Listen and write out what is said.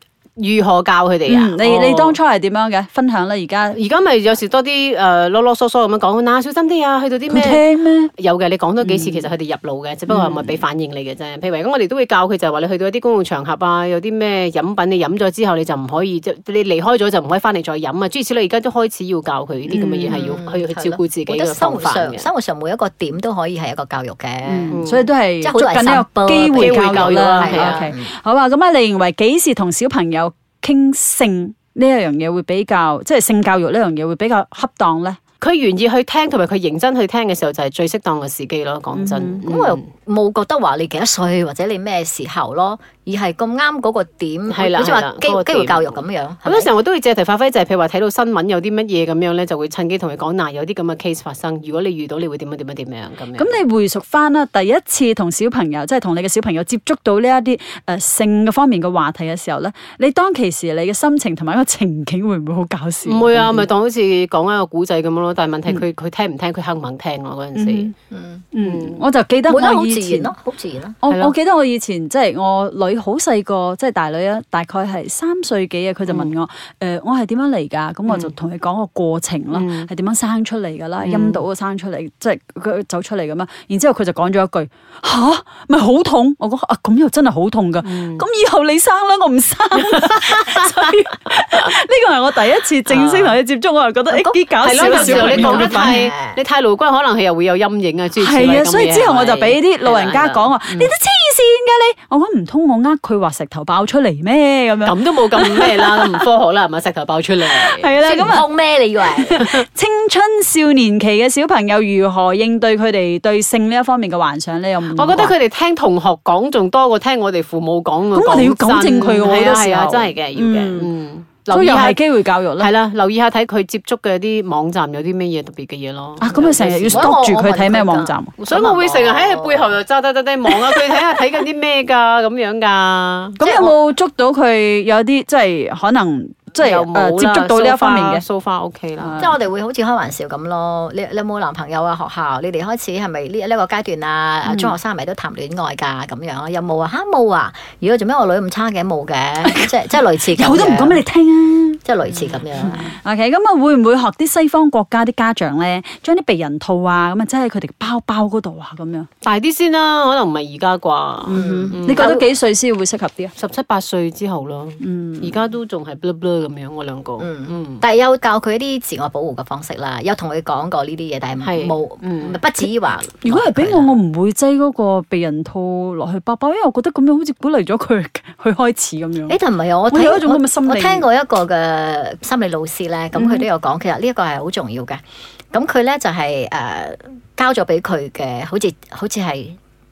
如何教佢哋啊嗯，？你你哦當初係點樣嘅？分享啦，而家而家咪有時多啲誒呃囉囉嗦嗦咁樣講，嗱小心啲啊，去到啲佢咩？聽咩？有嘅，你講多幾嗯次，其實佢哋入腦嘅，只不過係咪俾反應你嘅啫。譬如咁，我哋都會教佢就係話，你去到一啲公共場合啊，有啲咩飲品你飲咗之後，你就唔可以即係你離開咗就唔可以翻嚟再飲啊。諸如此類，而家都開始要教佢呢啲咁嘅嘢，係嗯要去去係照咯顧自己我覺得嘅生方活法上嘅。生活上每一個點都可以係一個教育嘅。嗯所以都係即係好捉緊呢個機會教育啦，機會教育係啦啊 OK，好啊。咁啊，你認為幾時同小朋友傾性呢一樣嘢會比較，即係性教育呢樣嘢會比較恰當咧？佢願意去聽同埋佢認真去聽嘅時候，就係最適當嘅時機咯。講真，咁我又嗯冇覺得話你幾多歲或者你咩時候咯，而係咁啱嗰個點，係啦好似係啦話機嗰個點機會教育咁啊樣。係咁咪有時候我都會借題發揮，就係譬如話睇到新聞有啲乜嘢咁樣咧，就會趁機同佢講嗱，有啲咁嘅 case 發生，如果你遇到，你會點樣點樣點樣咁樣。咁你回溯翻啦，第一次同小朋友，即係同你嘅小朋友接觸到呢一啲誒性嘅方面嘅話題嘅時候咧，你當其時你嘅心情同埋一個情景會唔會好搞笑？唔會啊，咪當好似講一個古仔咁樣咯。但係問題佢佢聽唔聽，佢肯唔肯聽咯嗰陣時。嗯嗯，我就記得冇得好我以自然前咯，好自然咯。我係咯我記得我以前即係我女好細個，即係大女啊，大概係三歲幾啊，佢就問我誒、呃我係點樣嚟㗎？咁我就同佢講個過程啦，嗯係點樣生出嚟㗎啦，嗯陰道啊生出嚟，即係佢走出嚟咁樣。然之後佢就講咗一句吓，咪好痛！我講啊，咁又真係好痛㗎。嗯咁以後你生啦，我唔生。 所以呢個係我第一次正式同佢接觸，我就覺得誒幾搞係笑啊咯，有嘅時小候朋你友講得嘅反應太你太露骨，可能佢又會有陰影啊。諸如此類係咁啊，嘅嘢所以之後我就俾啲老人家講啊係啦嗯話：你都黐線嘅你，我講唔通我呃佢話石頭爆出嚟咩咁係啦樣？咁都冇咁咩啦，咁唔科學啦，係咪？石頭爆出嚟。 係啦，孫咁悟啊，空咩？你以為？青春少年期嘅小朋友如何應對佢哋對性呢一方面嘅幻想咧？有冇？我覺得佢哋聽同學講仲多過聽我哋父母講嘅咁我哋要糾正佢嘅講真喎係啊係好多時候啊真係嘅，要嘅。嗯，留都意又下係機會教育啦係。啦，留意下睇佢接觸嘅啲網站有啲咩嘢特別嘅嘢咯。啊，咁佢成日要所以我 stop 住佢我問睇咩佢㗎網站？所以我會成日喺佢背後又揸得得低望下佢睇下睇緊啲咩㗎咁樣㗎。咁有冇捉到佢有啲即係可能即係又冇啦誒接觸到呢一方面嘅？嗯，so far OK 啦。即係我哋會好似開玩笑咁咯。你你有冇男朋友啊？學校你哋開始係咪呢呢個階段啊？嗯中學生係咪都談戀愛㗎咁樣？有冇啊？嚇冇啊！如果做咩我女咁差嘅冇 嘅，即係即係類似咁樣。有都唔講俾你聽啊！即係類似咁樣啊。 OK，咁啊會唔會學啲西方國家啲家長咧，將啲避孕套啊，咁啊即係佢哋包包嗰度啊，咁樣？大啲先啦，可能唔係而家嗯啩，你覺得幾歲先會適合啲啊？十七八歲之後咯。嗯而家都仲係 blur blur 咁樣，我兩個。嗯嗯，但係有教佢一啲自我保護嘅方式啦，有同佢講過呢啲嘢，但係係冇嗯不至於話。如果係俾啊我，我唔會擠嗰個避孕套落去包包，因為我覺得咁樣好似鼓勵咗佢 去開始咁樣。誒，但唔係啊！我會睇有一種咁嘅心理我我聽過一個嘅心理老師咧，嗯咁佢都有講，其實呢一個係好重要嘅。咁佢咧就係、誒、交咗俾佢嘅，好似好似係